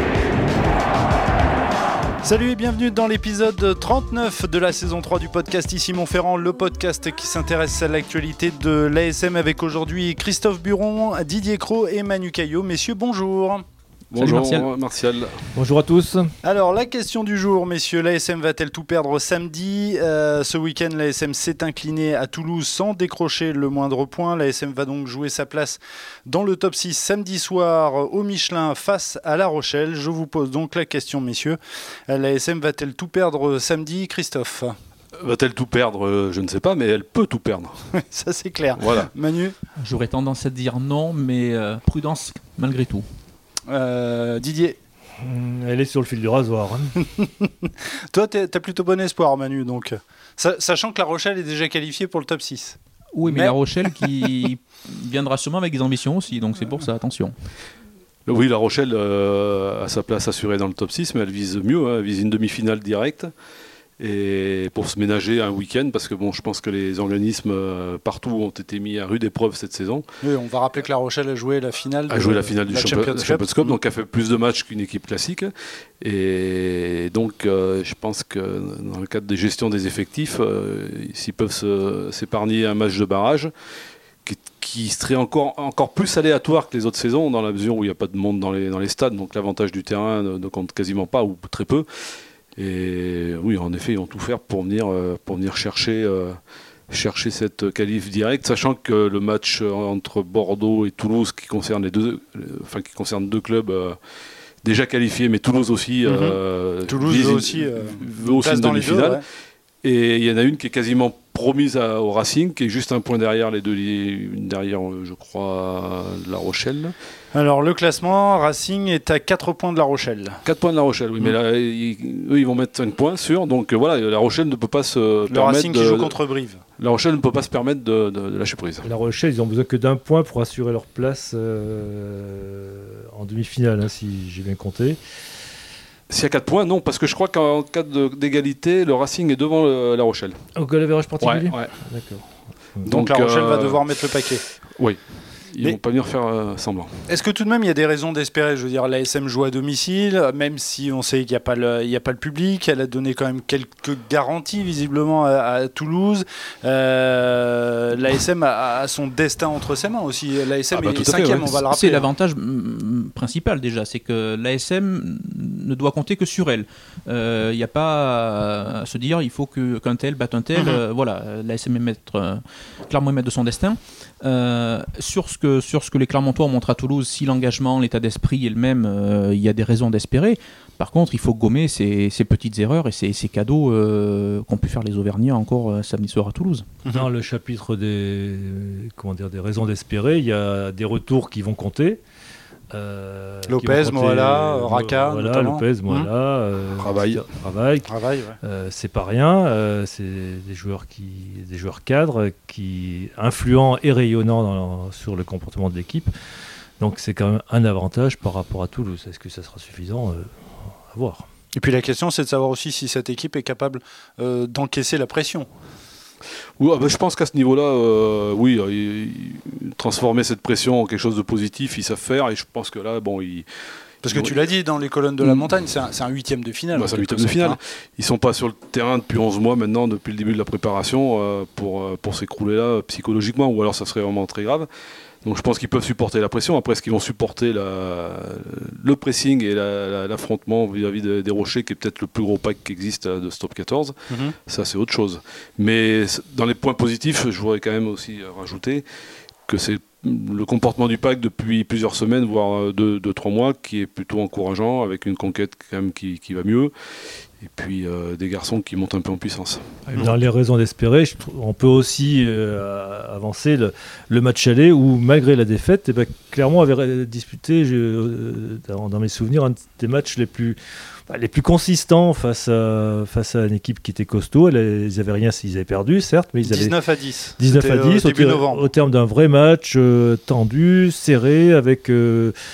Salut et bienvenue dans l'épisode 39 de la saison 3 du podcast Ici Montferrand, le podcast qui s'intéresse à l'actualité de l'ASM avec aujourd'hui Christophe Buron, Didier Cros et Manu Caillot. Messieurs, bonjour. Bonjour Martial. Bonjour à tous. Alors la question du jour, messieurs, l'ASM va-t-elle tout perdre samedi euh, Ce week-end, l'ASM s'est incliné à Toulouse sans décrocher le moindre point. L'ASM va donc jouer sa place dans le top 6 samedi soir au Michelin face à La Rochelle. Je vous pose donc la question, messieurs. L'ASM va-t-elle tout perdre samedi, Christophe? Va-t-elle tout perdre? Euh, Je ne sais pas, mais elle peut tout perdre. Ça c'est clair. Voilà. Manu? J'aurais tendance à dire non, mais euh, prudence malgré tout. Euh, Didier Hmm, Elle est sur le fil du rasoir. hein. Toi, tu as plutôt bon espoir, Manu. Donc, Sa- sachant que La Rochelle est déjà qualifiée pour le top 6. Oui, mais, Mais- La Rochelle qui viendra sûrement avec des ambitions aussi, donc c'est pour ça, attention. Oui, La Rochelle euh, a sa place assurée dans le top 6, mais elle vise mieux, hein, elle vise une demi-finale directe. Et pour se ménager un week-end, parce que bon, je pense que les organismes euh, partout ont été mis à rude épreuve cette saison, Oui, on va rappeler que La Rochelle a joué la finale. a joué la finale du la champion- Champions Champions, Cup. Donc a fait plus de matchs qu'une équipe classique. Et donc, euh, je pense que dans le cadre des gestions des effectifs, euh, s'ils peuvent s'épargner un match de barrage, qui, qui serait encore, encore plus aléatoire que les autres saisons, dans la mesure où il n'y a pas de monde dans les, dans les stades, donc l'avantage du terrain ne, ne compte quasiment pas, ou très peu. Et oui, en effet, ils vont tout faire pour venir, euh, pour venir chercher, euh, chercher cette qualif directe, sachant que le match euh, entre Bordeaux et Toulouse, qui concerne les deux, enfin qui concerne deux clubs déjà qualifiés, mais Toulouse aussi, euh, Toulouse veut une- aussi, euh, aussi une dans les deux, demi-finale. ouais. Et il y en a une qui est quasiment promise à- au Racing, qui est juste un point derrière les deux, derrière, euh, je crois, La Rochelle. Alors, le classement, Racing est à 4 points de La Rochelle. 4 points de La Rochelle, oui, mais là, ils- eux, ils vont mettre 5 points sûr. Donc euh, voilà, La Rochelle ne peut pas se Le permettre Racing qui de, joue contre Brive. La Rochelle ne peut pas se permettre de, de- de lâcher prise. La Rochelle, ils ont besoin que d'un point pour assurer leur place euh, en demi-finale, hein, si j'ai bien compté. S'il y a 4 points, non, parce que je crois qu'en cas d'égalité, le Racing est devant le- La Rochelle. Au goal average particulier Ouais, ouais. D'accord. Donc, La Rochelle va euh, devoir mettre le paquet. Ils Mais- vont pas venir faire euh, semblant. Est-ce que tout de même il y a des raisons d'espérer? Je veux dire, l'ASM joue à domicile, même si on sait qu'il n'y a, pas le- il y a pas le public, elle a donné quand même quelques garanties visiblement à, à Toulouse. Euh, L'ASM a, a son destin entre ses mains aussi. L'ASM Ah bah, est tout à fait, cinquième, ouais. on va le rappeler. C'est l'avantage mm, principal déjà, c'est que l'ASM ne doit compter que sur elle. Il n'y a pas à se dire il faut que- qu'un tel batte un tel. Mhm. euh, voilà, l'ASM est maître, euh, clairement maître de son destin. Euh, sur, ce que, sur ce que les Clermontois ont montré à Toulouse, si l'engagement, l'état d'esprit est le même, euh, il y a des raisons d'espérer. Par contre, il faut gommer ces, ces petites erreurs et ces, ces cadeaux euh, qu'ont pu faire les Auvergnats encore euh, samedi soir à Toulouse. Dans le chapitre des, comment dire, des raisons d'espérer, il y a des retours qui vont compter. Euh, Lopez, Moala, euh, Raka, Voilà, notamment. Lopez, Moala, euh, Travail. Travail. Travail, ouais. Euh, c'est pas rien, euh, c'est des joueurs qui, des joueurs cadres qui influents et rayonnants dans- sur le comportement de l'équipe. Donc c'est quand même un avantage par rapport à Toulouse. Est-ce que ça sera suffisant Euh, À voir. Et puis la question, c'est de savoir aussi si cette équipe est capable euh, d'encaisser la pression. Oui, ah bah, je pense qu'à ce niveau-là, euh, oui, euh, transformer cette pression en quelque chose de positif, ils savent faire. Et je pense que là, bon, ils, Parce que tu l'as dit, dans les colonnes de la montagne, c'est un, huitième de finale. Bah, c'est un huitième de finale. hein. Ils sont pas sur le terrain depuis 11 mois maintenant, depuis le début de la préparation, euh, pour, pour s'écrouler là psychologiquement, ou alors ça serait vraiment très grave. Donc je pense qu'ils peuvent supporter la pression. Après, est-ce qu'ils vont supporter la, le pressing et la- la- l'affrontement vis-à-vis des, des rochers, qui est peut-être le plus gros pack qui existe euh, de ce top 14 Mhm. Ça, c'est autre chose. Mais dans les points positifs, je voudrais quand même aussi euh, rajouter que c'est le comportement du pack depuis plusieurs semaines, voire 2-3 mois, qui est plutôt encourageant, avec une conquête quand même qui, qui va mieux, et puis euh, des garçons qui montent un peu en puissance. Dans les raisons d'espérer, on peut aussi euh, avancer le, match aller où, malgré la défaite, eh ben, Clermont avait disputé, euh, dans mes souvenirs, un des matchs les plus, les plus consistants face à, face à une équipe qui était costaud. Elle- Ils avaient rien s'ils avaient perdu, certes, mais ils avaient 19 à 10. 19 C'était, à euh, 10 au, début ter- novembre. au terme d'un vrai match euh, tendu, serré, avec euh,